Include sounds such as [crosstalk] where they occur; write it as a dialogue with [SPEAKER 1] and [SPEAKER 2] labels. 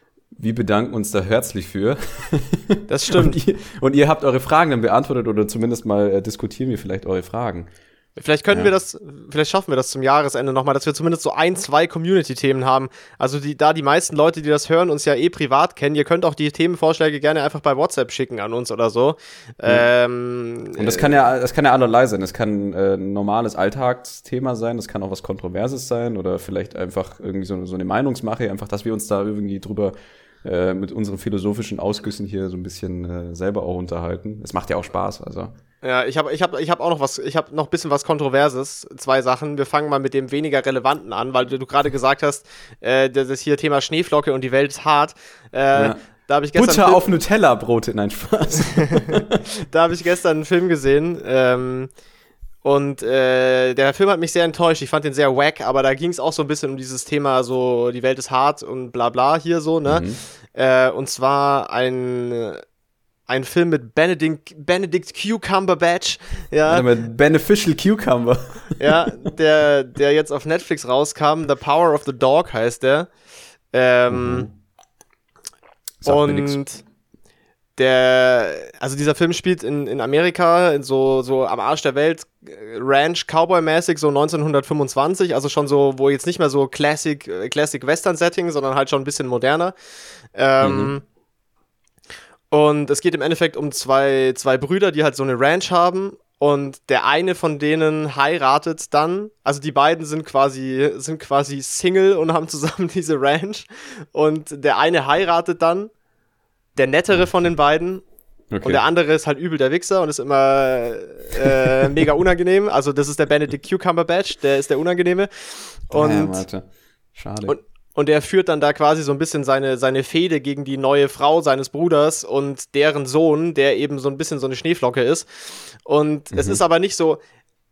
[SPEAKER 1] wir bedanken uns da herzlich für.
[SPEAKER 2] Das stimmt. [laughs]
[SPEAKER 1] Und ihr, und ihr habt eure Fragen dann beantwortet oder zumindest mal äh, diskutieren wir vielleicht eure Fragen.
[SPEAKER 2] Vielleicht können ja. wir das, vielleicht schaffen wir das zum Jahresende nochmal, dass wir zumindest so ein, zwei Community-Themen haben. Also die, da die meisten Leute, die das hören, uns ja eh privat kennen, ihr könnt auch die Themenvorschläge gerne einfach bei WhatsApp schicken an uns oder so.
[SPEAKER 1] Ja. Ähm, Und das kann ja, das kann ja allerlei sein. Das kann äh, ein normales Alltagsthema sein, das kann auch was Kontroverses sein oder vielleicht einfach irgendwie so, so eine Meinungsmache, einfach, dass wir uns da irgendwie drüber äh, mit unseren philosophischen Ausgüssen hier so ein bisschen äh, selber auch unterhalten. Es macht ja auch Spaß, also.
[SPEAKER 2] Ja, ich habe ich hab, ich hab auch noch was, ich habe noch ein bisschen was Kontroverses. Zwei Sachen. Wir fangen mal mit dem weniger relevanten an, weil du, du gerade gesagt hast, äh, das hier Thema Schneeflocke und die Welt ist hart. Äh, ja.
[SPEAKER 1] Da habe ich gestern Butter auf Nutella-Brote, nein, Spaß. [laughs]
[SPEAKER 2] da habe ich gestern einen Film gesehen. Ähm, und äh, der Film hat mich sehr enttäuscht. Ich fand den sehr wack, aber da ging es auch so ein bisschen um dieses Thema, so die Welt ist hart und bla bla hier so, ne? Mhm. Äh, und zwar ein ein Film mit Benedict, Benedict Cucumberbatch. Ja.
[SPEAKER 1] ja. Mit Beneficial Cucumber.
[SPEAKER 2] Ja, der, der jetzt auf Netflix rauskam. The Power of the Dog heißt der. Ähm, mhm. Und der, also dieser Film spielt in, in Amerika, in so, so am Arsch der Welt, Ranch, Cowboy-mäßig, so 1925, also schon so, wo jetzt nicht mehr so Classic, äh, Classic Western-Setting, sondern halt schon ein bisschen moderner. Ähm, mhm. Und es geht im Endeffekt um zwei, zwei Brüder, die halt so eine Ranch haben. Und der eine von denen heiratet dann, also die beiden sind quasi, sind quasi Single und haben zusammen [laughs] diese Ranch. Und der eine heiratet dann, der nettere von den beiden. Okay. Und der andere ist halt übel der Wichser und ist immer äh, [laughs] mega unangenehm. Also das ist der Benedict Cucumber Badge, der ist der unangenehme. Und, ja, Schade. Und, und er führt dann da quasi so ein bisschen seine, seine Fehde gegen die neue Frau seines Bruders und deren Sohn, der eben so ein bisschen so eine Schneeflocke ist. Und mhm. es ist aber nicht so.